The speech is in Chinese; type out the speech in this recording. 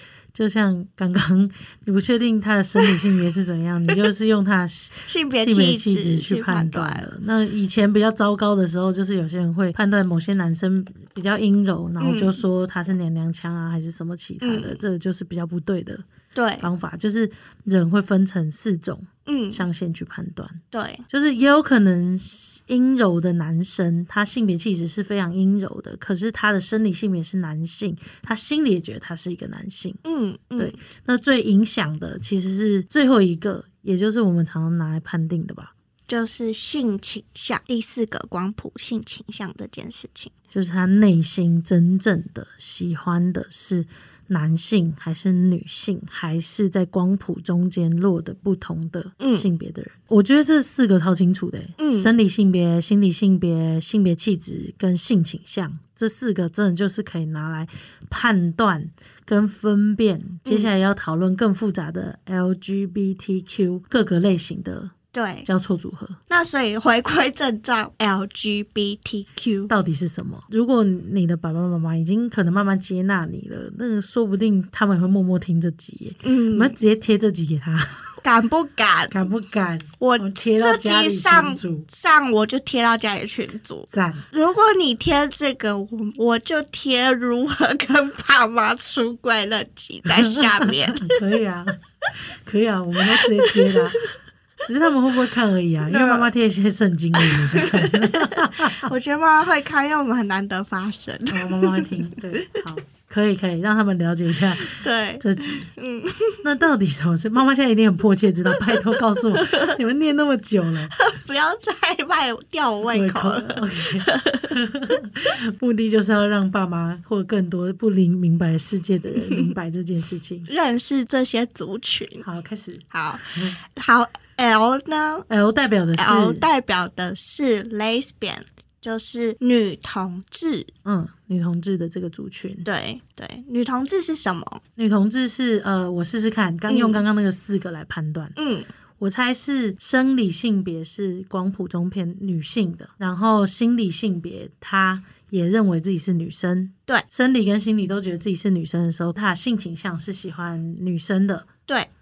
就像刚刚你不确定他的生理性别是怎 样，你就是用他的性性别别气气质质去判判断断。了。那以前比较糟糕的时候，就是有些人会判断某些男生比较阴柔，然后就说他是娘娘腔啊，还是什么其他的，嗯这个就是比较不对的对，方法。就是人会分成四种嗯，象限去判断。对，就是也有可能是阴柔的男生，他性别气质是非常阴柔的，可是他的生理性别是男性，他心里也觉得他是一个男性。嗯嗯对，那最影响的其实是最后一个，也就是我们常常拿来判定的吧，就是性倾向。第四个光谱性倾向这件事情。就是他内心真正的喜欢的是男性还是女性，还是在光谱中间落的不同的嗯性别的人。我觉得这四个超清楚的、欸，嗯生理性别、心理性别、性别气质跟性倾向这四个，真的就是可以拿来判断跟分辨。接嗯下来要讨论更复杂的 LGBTQ 各个类型的对，交错组合。那所以回归正传，LGBTQ。到底是什么？如果你的爸爸妈妈已经可能慢慢接纳你了，那个说不定他们也会默默听这集耶。我嗯们，直接贴这集给他，敢不敢？ 敢不敢？我我贴到这家集里上群主上我就贴到家里群组。赞，如果你贴这个，我我就贴如何跟爸妈出柜那集在下 面。可以啊，可以啊，我们都直接贴啊啦。 只是他们会不会看而已啊，因为妈妈贴一些圣经给你 在看，我觉得妈妈会看，因为我们很难得发生。嗯然后妈妈会听。对，好，可以可以，让他们了解一下 对，这集。嗯，那到底什么是？妈妈现在一定很迫切知道，拜托告诉 我，你们念那么久了，不要再卖吊我胃口了。 OK 目的就是要让爸妈或更多不明明白世界的人明白这件事情。认识这些族群。 好，开始。好，好，L 呢 L 代表的是？L 代表的是 lesbian，就是女同志。嗯女同志的这个族群。对对，女同志是什么？女同志是呃，我试试看，刚用嗯刚刚那个四个来判断，嗯，我猜是生理性别是光谱中偏女性的，然后心理性别她也认为自己是女生。对，生理跟心理都觉得自己是女生的时候，她的性倾向是喜欢女生的。对